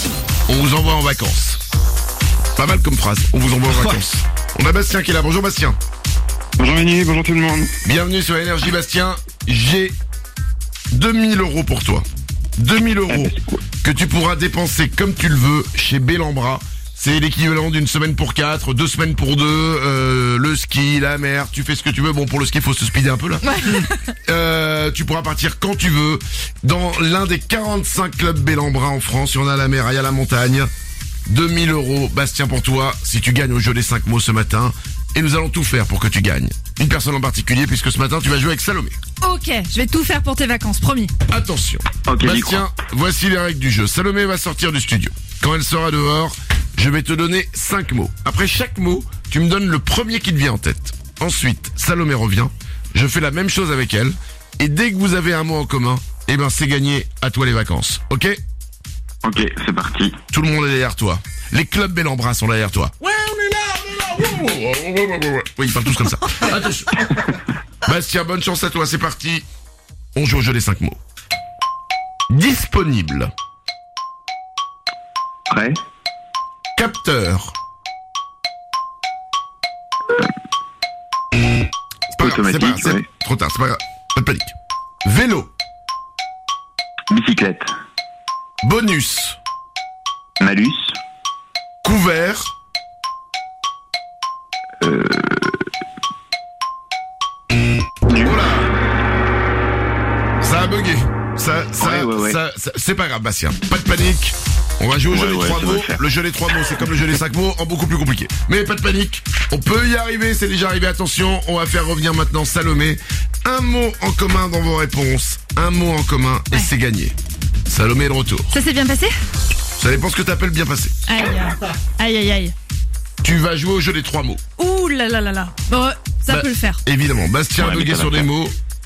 On vous envoie en vacances. Pas mal comme phrase. On vous envoie en vacances. On a Bastien qui est là. Bonjour Bastien. Bonjour Manu, bonjour tout le monde. Bienvenue sur Énergie Bastien. J'ai 2000 euros pour toi. 2000 euros que tu pourras dépenser comme tu le veux chez Bellambra. C'est l'équivalent d'une semaine pour quatre, deux semaines pour deux, euh, le ski, la mer, tu fais ce que tu veux. Bon, pour le ski, faut se speeder un peu là. Euh, tu pourras partir quand tu veux dans l'un des 45 clubs Bellambra en France. Il y en a à la mer, il y a la montagne. 2000 euros, Bastien, pour toi, si tu gagnes au jeu des 5 mots ce matin. Et nous allons tout faire pour que tu gagnes. Une personne en particulier, puisque ce matin, tu vas jouer avec Salomé. Ok, je vais tout faire pour tes vacances, promis. Attention. Ok, j'y Bastien, voici les règles du jeu. Salomé va sortir du studio. Quand elle sera dehors, je vais te donner 5 mots. Après chaque mot, tu me donnes le premier qui te vient en tête. Ensuite, Salomé revient. Je fais la même chose avec elle. Et dès que vous avez un mot en commun, eh ben, c'est gagné. À toi les vacances. Ok? Ok, c'est parti. Tout le monde est derrière toi. Les clubs Bellambra sont derrière toi. Ouais, on est là, on est là. Oui, ils parlent tous comme ça. Attention. Bastien, bonne chance à toi, c'est parti. On joue au jeu des 5 mots. Disponible. Prêt Capteur. C'est pas grave, c'est pas Automatique, grave, c'est ouais. Trop tard, c'est pas grave. Pas de panique. Vélo. Bicyclette. Bonus. Malus. Couvert. Nul. Ça a bugué. Ça, ça, Ouais, ouais, ouais. ça, ça- c'est pas grave, Bastien. Pas de panique. On va jouer au jeu Ouais, des ouais, trois ça mots. va le faire. Le jeu des trois mots, c'est comme le jeu des cinq mots, en beaucoup plus compliqué. Mais pas de panique. On peut y arriver, c'est déjà arrivé. Attention, on va faire revenir maintenant Salomé. Un mot en commun dans vos réponses. Un mot en commun et Ouais. c'est gagné. Salomé est de retour. Ça s'est bien passé Ça dépend ce que t'appelles bien passé. Aïe, aïe, aïe, aïe. Tu vas jouer au jeu des trois mots. Ouh là là là là. Bon, euh, ça Bah, peut le faire. Évidemment, Bastien Ouais, a mais bugué ça va sur des faire. mots,